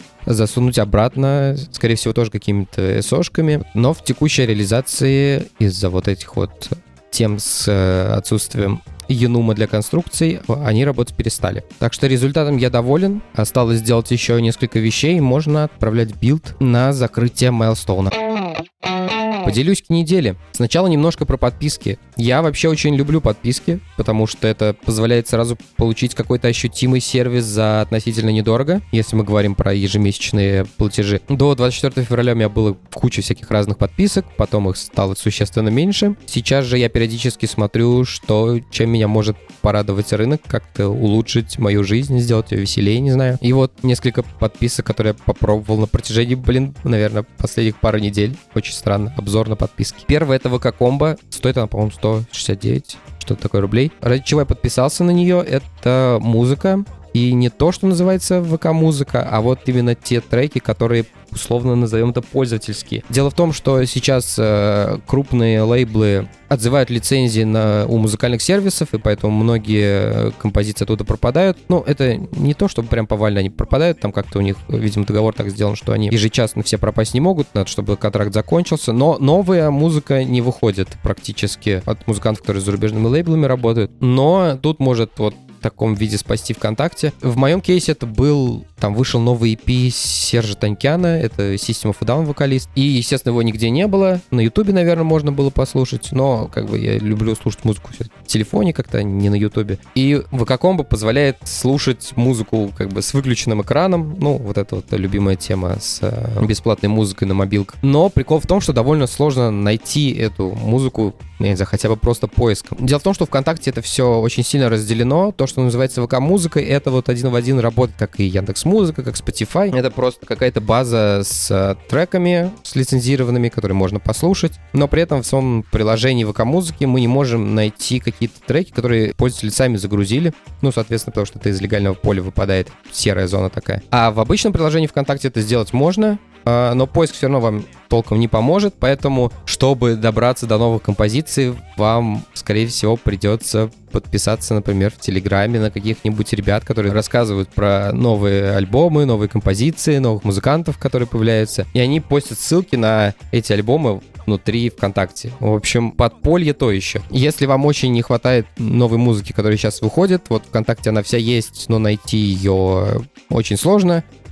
засунуть обратно, скорее всего, тоже какими-то сошками. Но в текущей реализации из-за вот этих вот тем с э, отсутствием Янума для конструкций, они работать перестали. Так что результатом я доволен. Осталось сделать еще несколько вещей. Можно отправлять билд на закрытие майлстоуна. Поделюсь к неделе. Сначала немножко про подписки. Я вообще очень люблю подписки, потому что это позволяет сразу получить какой-то ощутимый сервис за относительно недорого, если мы говорим про ежемесячные платежи. До 24 февраля у меня было куча всяких разных подписок, потом их стало существенно меньше. Сейчас же я периодически смотрю, что чем меня может порадовать рынок, как-то улучшить мою жизнь, сделать ее веселее, не знаю. И вот несколько подписок, которые я попробовал на протяжении, блин, наверное, последних пару недель. Очень странно. Обзор обзор на подписки. Первая это ВК Комбо. Стоит она, по-моему, 169 что-то такое рублей. Ради чего я подписался на нее, это музыка. И не то, что называется ВК-музыка, а вот именно те треки, которые условно назовем это пользовательские. Дело в том, что сейчас э, крупные лейблы отзывают лицензии на, у музыкальных сервисов, и поэтому многие композиции оттуда пропадают. Ну, это не то, чтобы прям повально они пропадают, там как-то у них, видимо, договор так сделан, что они ежечасно все пропасть не могут, надо, чтобы контракт закончился, но новая музыка не выходит практически от музыкантов, которые с зарубежными лейблами работают, но тут может вот таком виде спасти ВКонтакте. В моем кейсе это был, там вышел новый EP Сержа Танькяна, это System of Down вокалист, и, естественно, его нигде не было. На Ютубе, наверное, можно было послушать, но как бы я люблю слушать музыку в телефоне как-то, не на Ютубе. И VK-комбо позволяет слушать музыку как бы с выключенным экраном, ну, вот это вот любимая тема с э, бесплатной музыкой на мобилках. Но прикол в том, что довольно сложно найти эту музыку я не знаю, хотя бы просто поиском. Дело в том, что ВКонтакте это все очень сильно разделено. То, что называется ВК-музыкой, это вот один в один работает, как и Яндекс Музыка, как Spotify. Это просто какая-то база с э, треками, с лицензированными, которые можно послушать. Но при этом в самом приложении ВК-музыки мы не можем найти какие-то треки, которые пользователи сами загрузили. Ну, соответственно, потому что это из легального поля выпадает серая зона такая. А в обычном приложении ВКонтакте это сделать можно. А, но поиск все равно вам толком не поможет, поэтому, чтобы добраться до новых композиций, вам, скорее всего, придется подписаться, например, в Телеграме на каких-нибудь ребят, которые рассказывают про новые альбомы, новые композиции, новых музыкантов, которые появляются. И они постят ссылки на эти альбомы внутри ВКонтакте. В общем, подполье то еще. Если вам очень не хватает новой музыки, которая сейчас выходит, вот ВКонтакте она вся есть, но найти ее очень сложно.